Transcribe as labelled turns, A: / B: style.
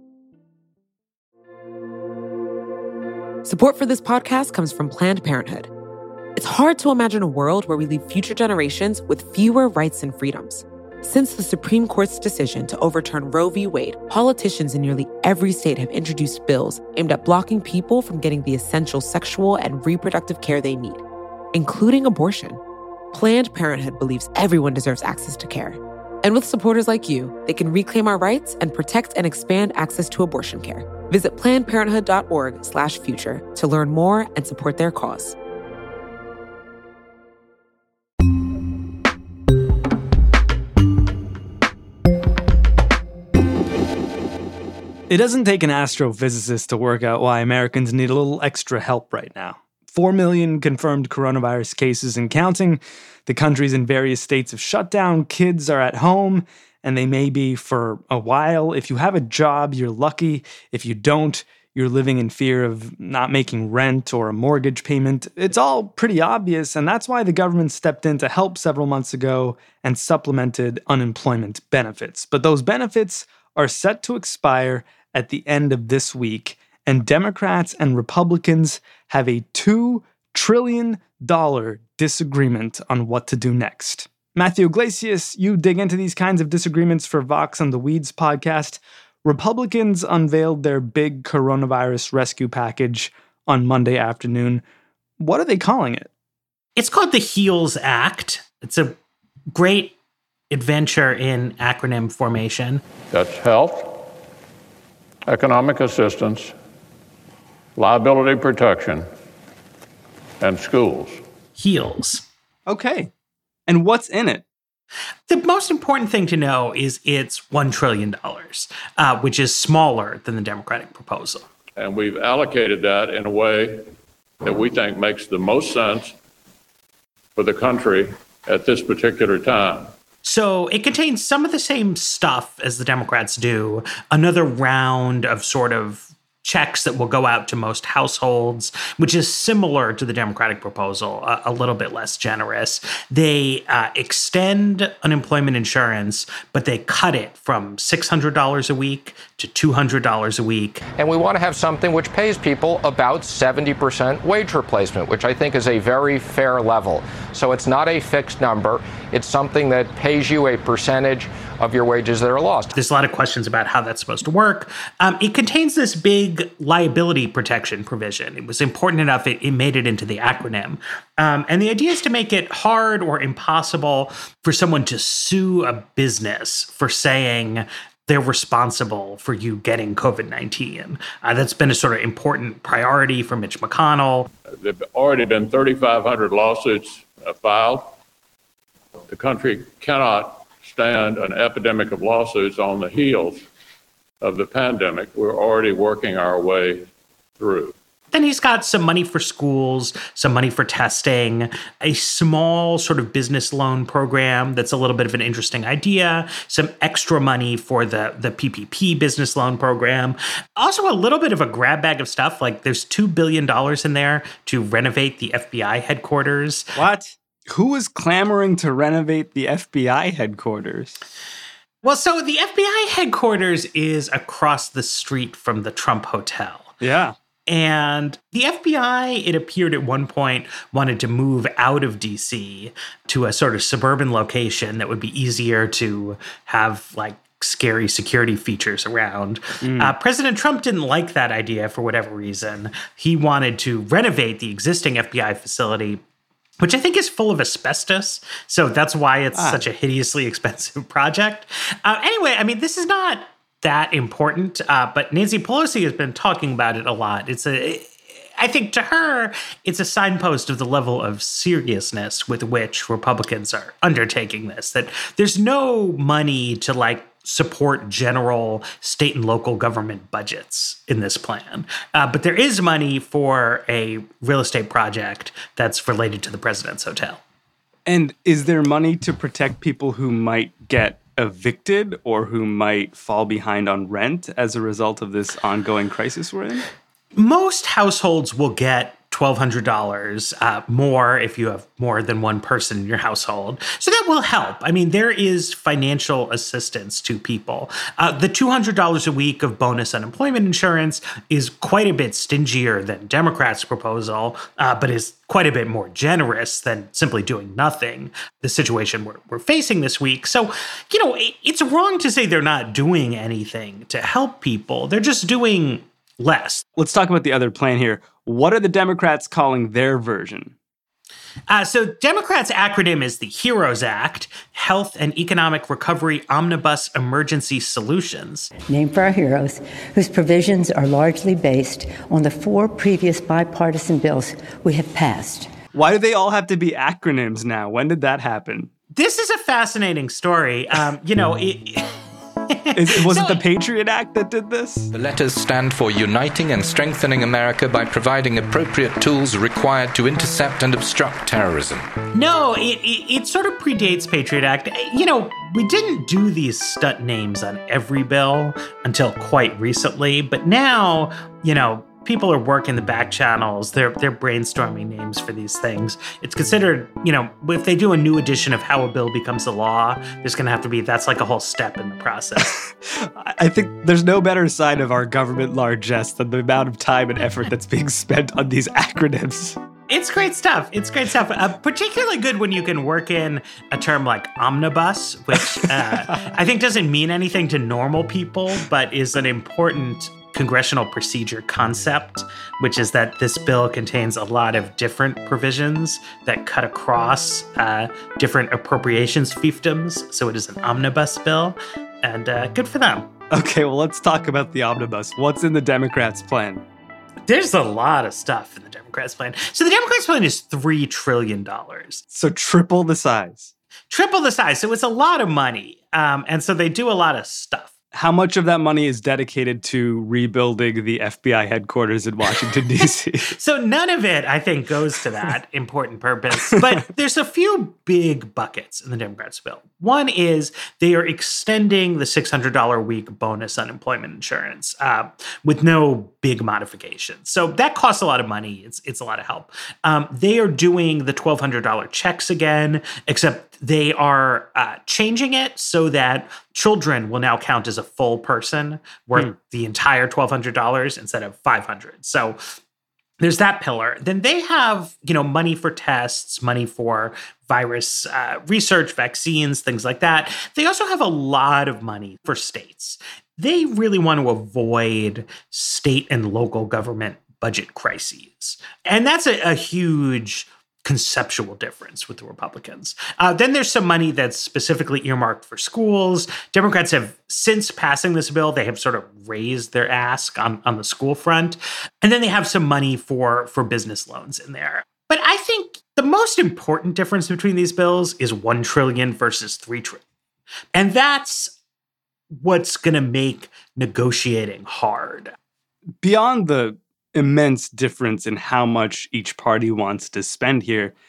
A: Support for this podcast comes from Planned Parenthood. It's hard to imagine a world where we leave future generations with fewer rights and freedoms. Since the Supreme Court's decision to overturn Roe v. Wade, politicians in nearly every state have introduced bills aimed at blocking people from getting the essential sexual and reproductive care they need, including abortion. Planned Parenthood believes everyone deserves access to care. And with supporters like you, they can reclaim our rights and protect and expand access to abortion care. Visit plannedparenthood.org slash future to learn more and support their cause.
B: It doesn't take an astrophysicist to work out why Americans need a little extra help right now. 4 million confirmed coronavirus cases and counting. The country's in various states of shutdown. Kids are at home and they may be for a while. If you have a job, you're lucky. If you don't, you're living in fear of not making rent or a mortgage payment. It's all pretty obvious, and that's why the government stepped in to help several months ago and supplemented unemployment benefits. But those benefits are set to expire at the end of this week, and Democrats and Republicans have a $2 trillion disagreement on what to do next. Matthew Yglesias, you dig into these kinds of disagreements for Vox on the Weeds podcast. Republicans unveiled their big coronavirus rescue package on Monday afternoon. What are they calling it?
C: It's called the HEALS Act. It's a great adventure in acronym formation.
D: That's health, economic assistance, liability protection, and schools.
C: HEALS.
B: Okay. And what's in it?
C: The most important thing to know is it's $1 trillion, uh, which is smaller than the Democratic proposal.
D: And we've allocated that in a way that we think makes the most sense for the country at this particular time.
C: So it contains some of the same stuff as the Democrats do, another round of sort of checks that will go out to most households, which is similar to the Democratic proposal, a, a little bit less generous. They uh, extend unemployment insurance, but they cut it from $600 a week to $200 a week.
E: And we want to have something which pays people about 70% wage replacement, which I think is a very fair level. So it's not a fixed number, it's something that pays you a percentage of your wages that are lost.
C: There's a lot of questions about how that's supposed to work. Um, it contains this big liability protection provision. It was important enough, it, it made it into the acronym. Um, and the idea is to make it hard or impossible for someone to sue a business for saying, they're responsible for you getting COVID 19. Uh, that's been a sort of important priority for Mitch McConnell.
D: There have already been 3,500 lawsuits uh, filed. The country cannot stand an epidemic of lawsuits on the heels of the pandemic we're already working our way through.
C: Then he's got some money for schools, some money for testing, a small sort of business loan program that's a little bit of an interesting idea, some extra money for the, the PPP business loan program. Also, a little bit of a grab bag of stuff. Like there's $2 billion in there to renovate the FBI headquarters.
B: What? Who is clamoring to renovate the FBI headquarters?
C: Well, so the FBI headquarters is across the street from the Trump Hotel.
B: Yeah.
C: And the FBI, it appeared at one point, wanted to move out of DC to a sort of suburban location that would be easier to have like scary security features around. Mm. Uh, President Trump didn't like that idea for whatever reason. He wanted to renovate the existing FBI facility which I think is full of asbestos. So that's why it's ah. such a hideously expensive project. Uh, anyway, I mean, this is not that important, uh, but Nancy Pelosi has been talking about it a lot. It's a, I think to her, it's a signpost of the level of seriousness with which Republicans are undertaking this. That there's no money to like support general state and local government budgets in this plan. Uh, but there is money for a real estate project that's related to the president's hotel.
F: And is there money to protect people who might get evicted or who might fall behind on rent as a result of this ongoing crisis we're in?
C: Most households will get $1,200 uh, more if you have more than one person in your household. So that will help. I mean, there is financial assistance to people. Uh, the $200 a week of bonus unemployment insurance is quite a bit stingier than Democrats' proposal, uh, but is quite a bit more generous than simply doing nothing, the situation we're, we're facing this week. So, you know, it, it's wrong to say they're not doing anything to help people. They're just doing less.
F: Let's talk about the other plan here. What are the Democrats calling their version?
C: Uh, so, Democrats' acronym is the HEROES Act Health and Economic Recovery Omnibus Emergency Solutions.
G: Named for our heroes, whose provisions are largely based on the four previous bipartisan bills we have passed.
F: Why do they all have to be acronyms now? When did that happen?
C: This is a fascinating story. Um, you know, it,
F: Is, was so, it the Patriot Act that did this?
H: The letters stand for uniting and strengthening America by providing appropriate tools required to intercept and obstruct terrorism.
C: No, it, it, it sort of predates Patriot Act. You know, we didn't do these stunt names on every bill until quite recently, but now, you know, people are working the back channels. They're they're brainstorming names for these things. It's considered, you know, if they do a new edition of how a bill becomes a law, there's going to have to be that's like a whole step in the process.
F: I think there's no better sign of our government largesse than the amount of time and effort that's being spent on these acronyms.
C: It's great stuff. It's great stuff. Uh, particularly good when you can work in a term like omnibus, which uh, I think doesn't mean anything to normal people, but is an important congressional procedure concept, which is that this bill contains a lot of different provisions that cut across uh, different appropriations fiefdoms. So it is an omnibus bill, and uh, good for them.
F: Okay, well, let's talk about the omnibus. What's in the Democrats' plan?
C: There's a lot of stuff in the Democrats' plan. So the Democrats' plan is $3 trillion.
F: So triple the size.
C: Triple the size. So it's a lot of money. Um, and so they do a lot of stuff
F: how much of that money is dedicated to rebuilding the FBI headquarters in Washington, D.C.?
C: so none of it, I think, goes to that important purpose. But there's a few big buckets in the Democrats' bill. One is they are extending the $600 a week bonus unemployment insurance uh, with no big modifications. So that costs a lot of money. It's, it's a lot of help. Um, they are doing the $1,200 checks again, except they are uh, changing it so that children will now count as a full person worth hmm. the entire $1200 instead of 500 so there's that pillar. Then they have you know money for tests money for virus uh, research vaccines things like that. They also have a lot of money for states. They really want to avoid state and local government budget crises. And that's a, a huge conceptual difference with the Republicans. Uh, then there's some money that's specifically earmarked for schools. Democrats have, since passing this bill, they have sort of raised their ask on, on the school front. And then they have some money for, for business loans in there. But I think the most important difference between these bills is 1 trillion versus 3 trillion. And that's what's going to make negotiating hard.
F: Beyond the immense difference in how much each party wants to spend here.